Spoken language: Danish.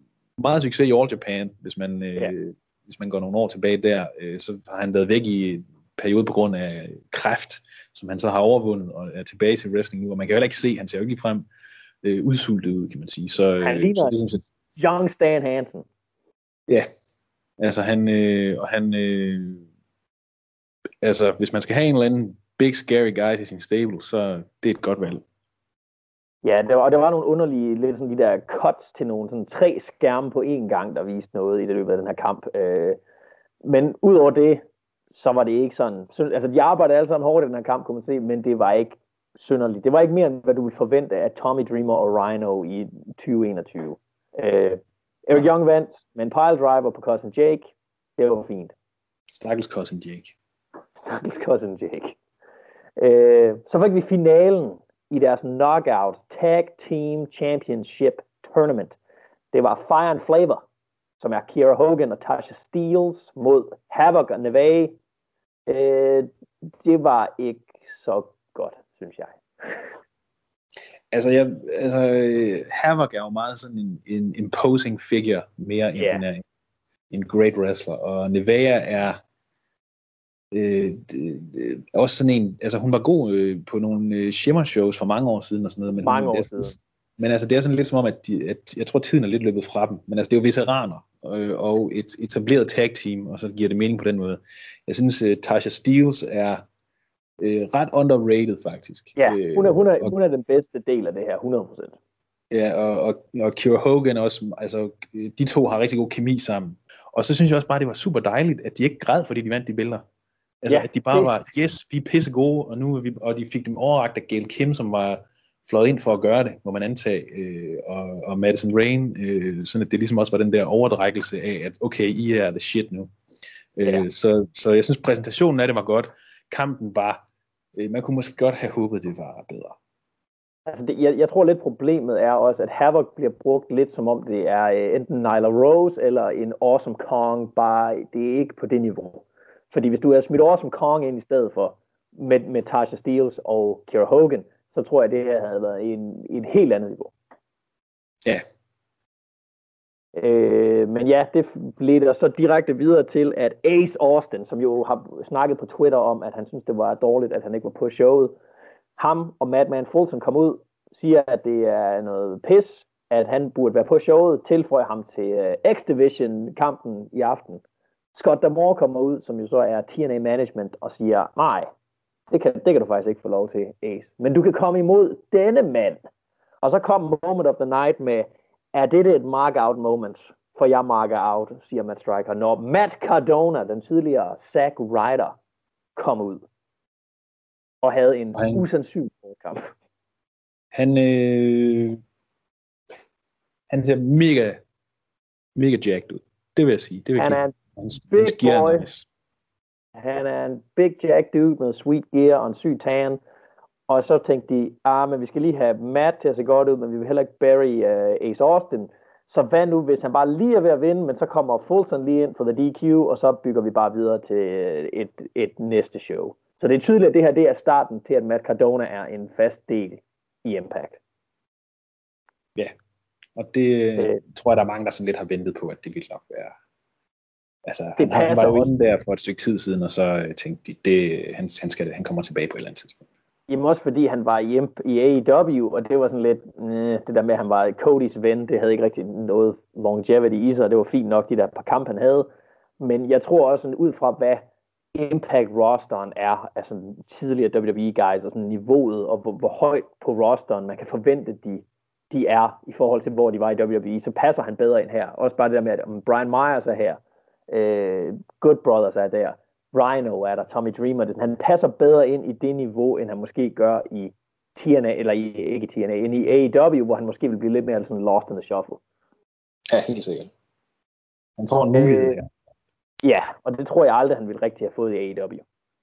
meget succes i All Japan, hvis man, øh, ja. hvis man går nogle år tilbage der. Øh, så har han været væk i en periode på grund af kræft, som han så har overvundet og er tilbage til wrestling nu. Og man kan heller ikke se, han ser jo ikke frem øh, udsultet ud, kan man sige. Så, øh, han ligner så det, Young Stan Hansen. Ja, altså han, øh, og han, øh, altså hvis man skal have en eller anden big scary guy til sin stable, så det er et godt valg. Ja, der var, der var nogle underlige, lidt sådan de der cuts til nogle sådan tre skærme på én gang, der viste noget i det løbet af den her kamp. Øh, men udover det, så var det ikke sådan, altså de arbejdede alle sammen hårdt i den her kamp, kunne man se, men det var ikke synderligt. Det var ikke mere, end hvad du ville forvente af Tommy Dreamer og Rhino i 2021. Øh, Eric Young vandt med en pile driver på Cousin Jake. Det var fint. Stakkels Cousin Jake. Stakkels Cousin Jake. Øh, så fik vi finalen i deres Knockout Tag Team Championship Tournament. Det var Fire and Flavor, som er Kiera Hogan og Tasha Steeles mod Havoc og Neve. Øh, det var ikke så godt, synes jeg. Altså, jeg, altså Havoc er jo meget sådan en, en imposing figure, mere end yeah. en, en great wrestler, og Nevea er øh, øh, også sådan en, altså hun var god øh, på nogle øh, shimmer shows for mange år siden og sådan noget, men, mange år siden. men altså det er sådan lidt som om, at, de, at jeg tror tiden er lidt løbet fra dem, men altså det er jo veteraner øh, og et etableret tag team, og så giver det mening på den måde. Jeg synes, øh, Tasha Steeles er øh, ret underrated faktisk. Ja, hun er, hun, er, hun er den bedste del af det her, 100%. Ja, og, og, og Kira Hogan også, altså de to har rigtig god kemi sammen. Og så synes jeg også bare, det var super dejligt, at de ikke græd, fordi de vandt de billeder. Altså, ja, at de bare det... var, yes, vi er pisse gode, og, nu er vi, og de fik dem overragt af Gail Kim, som var fløjet ind for at gøre det, må man antage, øh, og, og Madison Rain, øh, sådan at det ligesom også var den der overdrækkelse af, at okay, I er the shit nu. Øh, ja. så, så jeg synes, præsentationen af det var godt. Kampen var, øh, man kunne måske godt have håbet, det var bedre. Altså det, jeg, jeg tror lidt problemet er også, at Havoc bliver brugt lidt som om det er øh, enten Nyla Rose eller en Awesome Kong, bare det er ikke på det niveau. Fordi hvis du er smidt som Kong ind i stedet for, med, med Tasha Steeles og Kira Hogan, så tror jeg, det her havde været en, en helt andet niveau. Ja. Øh, men ja, det blev så direkte videre til, at Ace Austin, som jo har snakket på Twitter om, at han synes, det var dårligt, at han ikke var på showet, ham og Madman Fulton kom ud, siger, at det er noget pis, at han burde være på showet, tilføjer ham til øh, uh, X-Division-kampen i aften. Scott Damore kommer ud, som jo så er TNA Management, og siger, nej, det kan, det kan du faktisk ikke få lov til, Ace. Men du kan komme imod denne mand. Og så kom Moment of the Night med, er det et mark-out moment? For jeg marker out, siger Matt Striker, når Matt Cardona, den tidligere Zack Ryder, kom ud og havde en han, usandsynlig kamp. Han, øh, han ser mega, mega jacked ud. Det vil jeg sige. Det vil han er en Hans, big hans boy. Nice. Han er en big jack dude med sweet gear og en syg tan. Og så tænkte de, ah, men vi skal lige have Matt til at se godt ud, men vi vil heller ikke bury uh, Ace Austin. Så hvad nu, hvis han bare lige er ved at vinde, men så kommer Fulton lige ind for the DQ, og så bygger vi bare videre til øh, et, et næste show. Så det er tydeligt, at det her det er starten til, at Matt Cardona er en fast del i Impact. Ja, og det øh, tror jeg, der er mange, der sådan lidt har ventet på, at det ville nok være Altså, det han, han var jo inde der for et stykke tid siden, og så øh, tænkte de, det, han, han, skal, han kommer tilbage på et eller andet tidspunkt. Jamen også fordi han var i, i AEW, og det var sådan lidt, øh, det der med, at han var Codys ven, det havde ikke rigtig noget longevity i sig, det var fint nok, de der par kampe, han havde. Men jeg tror også, sådan, ud fra hvad Impact rosteren er, altså tidligere WWE guys, og sådan niveauet, og hvor, hvor højt på rosteren man kan forvente, de, de er, i forhold til hvor de var i WWE, så passer han bedre ind her. Også bare det der med, at Brian Myers er her, øh, Good Brothers er der, Rhino er der, Tommy Dreamer, det, han passer bedre ind i det niveau, end han måske gør i TNA, eller i, ikke TNA, end i AEW, hvor han måske vil blive lidt mere sådan lost in the shuffle. Ja, helt sikkert. Han får en mulighed. Øh, ja, og det tror jeg aldrig, han vil rigtig have fået i AEW.